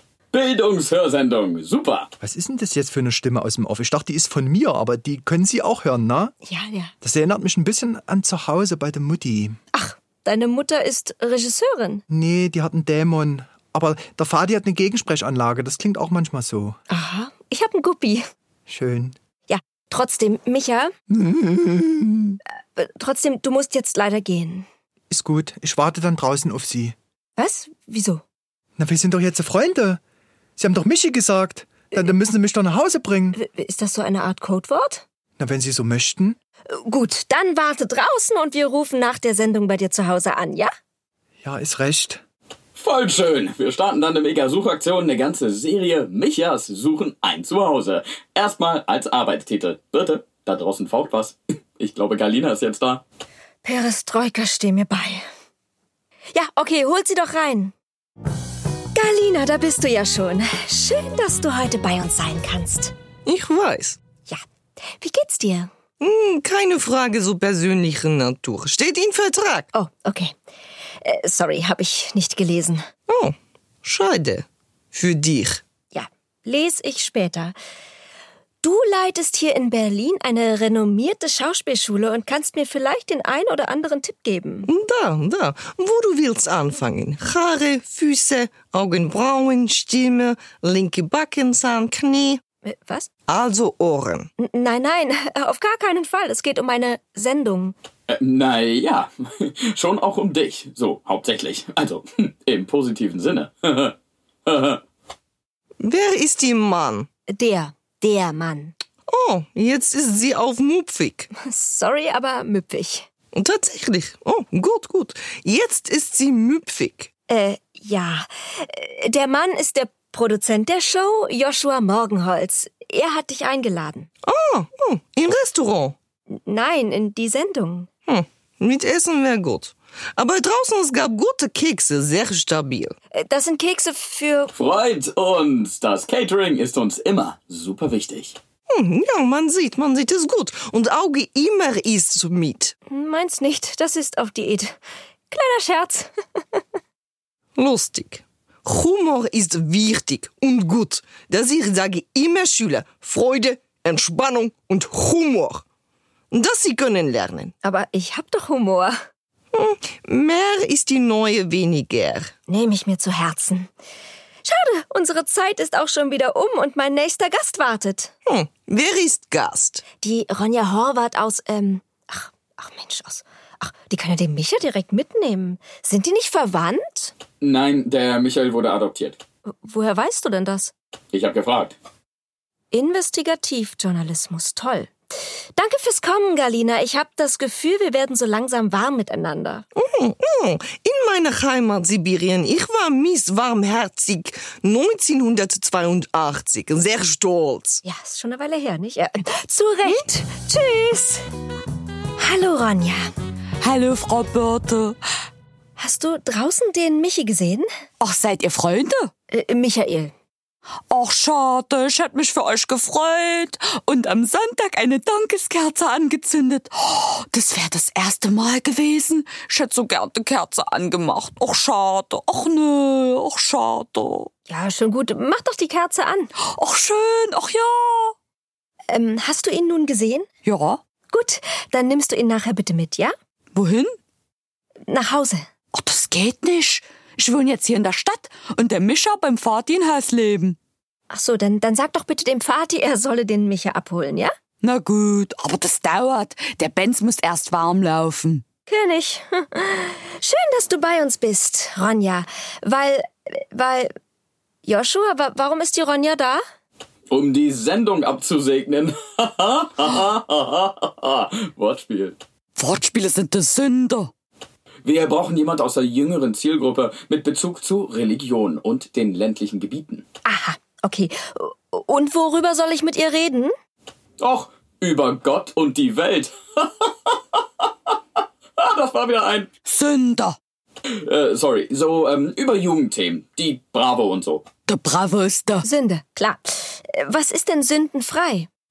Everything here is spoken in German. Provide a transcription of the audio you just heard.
Bildungshörsendung, super. Was ist denn das jetzt für eine Stimme aus dem Off? Ich dachte, die ist von mir, aber die können Sie auch hören, ne? Ja, ja. Das erinnert mich ein bisschen an zu Hause bei der Mutti. Ach, deine Mutter ist Regisseurin. Nee, die hat einen Dämon. Aber der Vati hat eine Gegensprechanlage, das klingt auch manchmal so. Aha, ich habe einen Guppi. Schön. Ja, trotzdem, Micha. äh, trotzdem, du musst jetzt leider gehen. Ist gut, ich warte dann draußen auf Sie. Was? Wieso? Na, wir sind doch jetzt Freunde. Sie haben doch Michi gesagt. Dann, dann müssen Sie mich doch nach Hause bringen. W- Ist das so eine Art Codewort? Na, wenn Sie so möchten. Äh, Gut, dann warte draußen und wir rufen nach der Sendung bei dir zu Hause an, ja? Ja, ist recht. Voll schön. Wir starten dann eine Mega-Suchaktion, eine ganze Serie. Michas suchen ein Zuhause. Erstmal als Arbeitstitel. Bitte, da draußen faucht was. Ich glaube, Galina ist jetzt da. Perestroika, steh mir bei. Ja, okay, hol sie doch rein. Galina, da bist du ja schon. Schön, dass du heute bei uns sein kannst. Ich weiß. Ja, wie geht's dir? Hm, keine Frage so persönlicher Natur. Steht in Vertrag. Oh, okay. Äh, sorry, hab ich nicht gelesen. Oh, schade. Für dich. Ja, les ich später. Du leitest hier in Berlin eine renommierte Schauspielschule und kannst mir vielleicht den ein oder anderen Tipp geben. Da, da. Wo du willst anfangen. Haare, Füße, Augenbrauen, Stimme, linke Backenzahn, Knie. Äh, Was? Also Ohren. N nein, nein, auf gar keinen Fall. Es geht um eine Sendung. Äh, naja, schon auch um dich. So, hauptsächlich. Also, im positiven Sinne. Wer ist die Mann? Der, der Mann. Oh, jetzt ist sie auf Mupfig. Sorry, aber müpfig. Und Tatsächlich. Oh, gut, gut. Jetzt ist sie müpfig. Äh, ja. Äh, Der Mann ist der Produzent der Show, Joshua Morgenholz. Er hat dich eingeladen. Oh, oh, im Restaurant. Nein, in die Sendung. Hm, mit Essen wäre gut. Aber draußen es gab gute Kekse, sehr stabil. Äh, Das sind Kekse für Freut uns. Das Catering ist uns immer super wichtig. Hm, ja, man sieht, man sieht es gut. Und Auge immer isst mit. Meins nicht, das ist auf Diät. Kleiner Scherz. Lustig. Humor ist wichtig und gut. Das ich sage immer Schüler. Freude, Entspannung und Humor. Das sie können lernen. Aber ich hab doch Humor. Mehr ist die neue weniger. Nehme ich mir zu Herzen. Schade, unsere Zeit ist auch schon wieder um und mein nächster Gast wartet. Hm, wer ist Gast? Die Ronja Horvath aus, ähm, ach, ach Mensch, aus, ach, die kann ja den Micha direkt mitnehmen. Sind die nicht verwandt? Nein, der Michael wurde adoptiert. Woher weißt du denn das? Ich habe gefragt. Investigativjournalismus, toll. Danke fürs Kommen, Galina. Ich hab das Gefühl, wir werden so langsam warm miteinander. Hm, hm. In meiner Heimat Sibirien, ich war Miss Warmherzig 1982. Sehr stolz. Ja, ist schon eine Weile her, nicht? Äh, zu Recht. Tschüss. Hallo, Ronja. Hallo, Frau Börte. Hast du draußen den Michi gesehen? Ach, seid ihr Freunde? Äh, Michael. Ach, schade, ich hätte mich für euch gefreut und am Sonntag eine Dankeskerze angezündet. Oh, das wäre das erste Mal gewesen. Ich hätte so gern die Kerze angemacht. Ach, schade. Ach, nö. Ach, schade. Ja, schon gut. Mach doch die Kerze an. Ach, schön. Ach, ja. Ähm, hast du ihn nun gesehen? Ja. Gut, dann nimmst du ihn nachher bitte mit, ja? Wohin? Nach Hause. Ach, das geht nicht. Ich wohne jetzt hier in der Stadt und der Mischa beim Vati in Heißleben. Ach so, dann, dann sag doch bitte dem Vati, er solle den Micha abholen, ja? Na gut, aber das dauert. Der Benz muss erst warm laufen. König. Schön, dass du bei uns bist, Ronja. Weil, weil, Joshua, wa warum ist die Ronja da? Um die Sendung abzusegnen. Wortspiel. Wortspiele sind eine Sünde. Wir brauchen jemand aus der jüngeren Zielgruppe mit Bezug zu Religion und den ländlichen Gebieten. Aha, okay. Und worüber soll ich mit ihr reden? Ach, über Gott und die Welt. Ah, das war wieder ein. Sünder. Äh, sorry. So, ähm, über Jugendthemen. Die Bravo und so. Der Bravo ist der, Sünde, klar. Äh, Was ist denn sündenfrei?